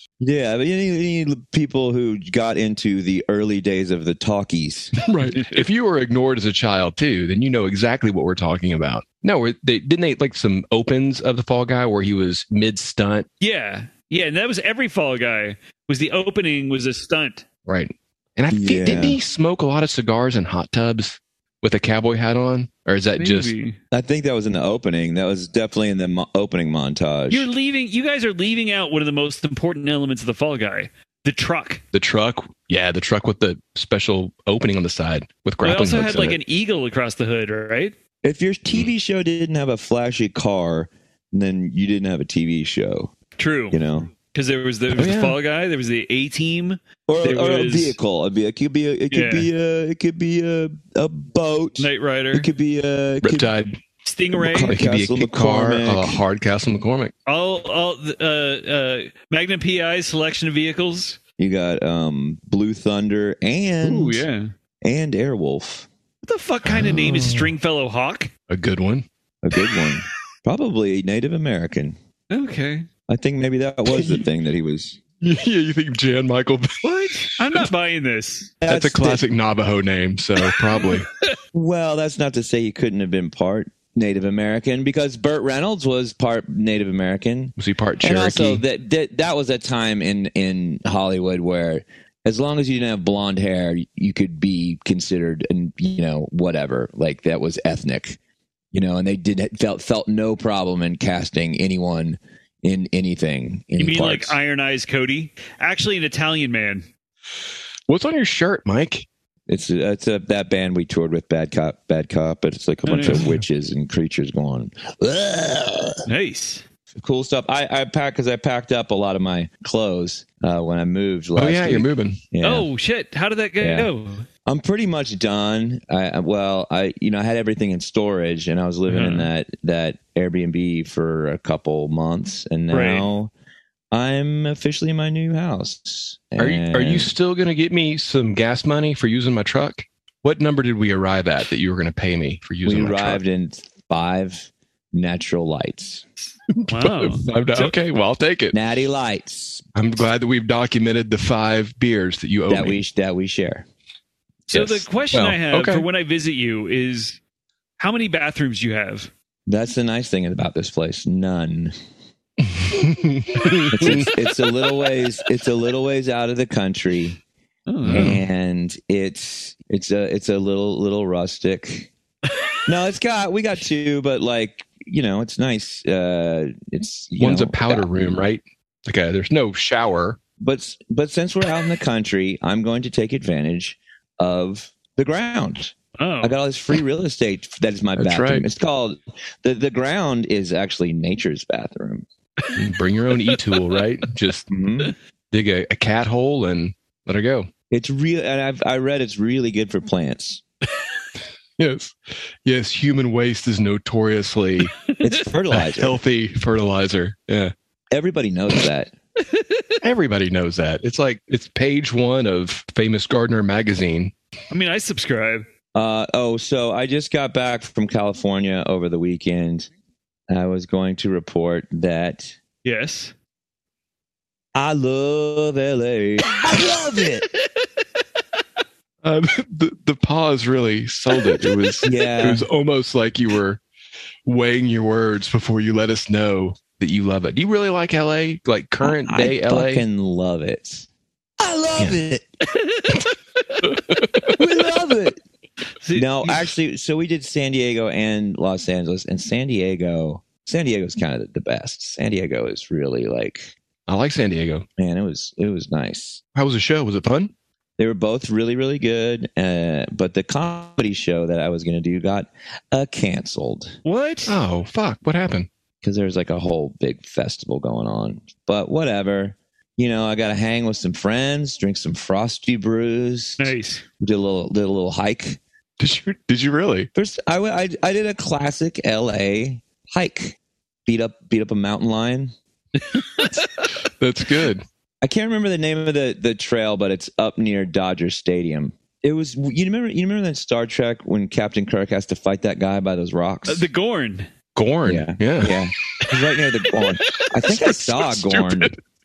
Yeah, but any, any people who got into the early days of the talkies. Right. if you were ignored as a child too, then you know exactly what we're talking about. No, we're- they didn't they like some opens of the Fall Guy where he was mid stunt. yeah, yeah. And that was every Fall Guy. Was the opening was a stunt? Right. And I feel, Yeah. didn't he smoke a lot of cigars in hot tubs with a cowboy hat on? Or is that just Maybe. I think that was in the opening. That was definitely in the mo- opening montage. you're leaving. You guys are leaving out one of the most important elements of the Fall Guy: the truck. the truck? Yeah, the truck with the special opening on the side with Well, It grappling also hooks had in like it. an eagle across the hood, right? if your TV show didn't have a flashy car, then you didn't have a TV show, True. you know? Because there was, the, there was Oh, the yeah. Fall Guy, there was the A Team. Or, There or a was- vehicle. It'd be- It could be a, it could Yeah. be a, it could be a, a boat. Knight Rider, It could be E a it could- Riptide. Stingray, It could be a Hardcastle kick car, McCormick. uh, Hardcastle McCormick. all all the, uh, uh, Magnum PI 's selection of vehicles. You got um Blue Thunder and and Airwolf. What the fuck kind of Oh. name is Stringfellow Hawk? A good one. A good one. Probably Native American. Okay. I think maybe that was the thing that he was yeah, you think Jan Michael? What? I'm not buying this. That's, a the- classic Navajo name, so probably. well, that's not to say he couldn't have been part Native American because Burt Reynolds was part Native American, Was he part and Cherokee? also that, that that was a time in in Hollywood where as long as you didn't have blonde hair, you could be considered and you know whatever like that was ethnic, you know, and they did felt felt no problem in casting anyone in anything. Any You mean parts. like Iron Eyes Cody? Actually, an Italian man. What's on your shirt, Mike? It's it's a, that band we toured with, Bad Cop, Bad Cop, but it's like a Oh, bunch yeah. of witches and creatures going. "Ugh." Nice. Cool stuff. I I packed because I packed up a lot of my clothes uh, when I moved. Last Oh yeah, you're week. moving. Yeah. Oh shit! How did that guy Yeah. go? I'm pretty much done. I I- well, I you know I had everything in storage, and I was living in Mhm. Uh-huh. that that Airbnb for a couple months, and Right. now I'm officially in my new house. Are you, are you And- still going to get me some gas money for using my truck? What number did we arrive at that you were going to pay me for We using my arrived in five natural lights, Wow. truck? I'm not- So- okay, well I'll take it. natty lights. I'm glad that we've documented the five beers that you owe that me. we that we share. So Yes. the question Well, I have okay. for when I visit you is How many bathrooms do you have? That's the nice thing about this place. None. It's, it's, it's a little ways. It's a little ways out of the country, Mm-hmm. Mm. and it's it's a it's a little little rustic. No, it's got we got two, but like you know, it's nice. Uh, it's you One's know, a powder mm. room, right? Okay, there's no shower. But but since we're out in the country, I'm going to take advantage of the ground. Oh, I got all this free real estate. That is my That's bathroom. right. It's called the the ground is actually nature's bathroom. You Bring your own e tool, right? Just Mhm. dig a, a cat hole and let her go. It's real, and I've I read it's really good for plants. Yes, yes. Human waste is notoriously It's a fertilizer. healthy fertilizer. Yeah. Everybody knows that. Everybody knows that. It's like it's page one of Famous Gardener magazine. I mean, I subscribe. Uh, oh, so I just got back from California over the weekend. I was going to report that Yes. I love LA. I love it. Um, the the pause really sold it. It was it Yeah. was almost like you were weighing your words before you let us know that you love it. Do you really like LA? Like current I- day I LA? fucking love it. I love it. we love it. See, no, you- actually, so we did San Diego and Los Angeles, and San Diego, San Diego's kind of the best. San Diego is really like, I like San Diego. man, it was it was nice. How was the show? Was it fun? They were both really really good, uh, but the comedy show that I was going to do got uh, canceled what? Oh fuck! What happened? because there's like a whole big festival going on. But whatever, you know, I got to hang with some friends, drink some frosty brews, nice. did a little did a little hike. Did you did you really? First, I, went- I I did a classic L.A. hike, beat up beat up a mountain lion. That's good. I can't remember the name of the the trail, but it's up near Dodger Stadium. It was you remember you remember that Star Trek when Captain Kirk has to fight that guy by those rocks. Uh, the Gorn. Gorn. Yeah. Yeah. yeah, it was right near the Gorn. I think I saw a So Gorn.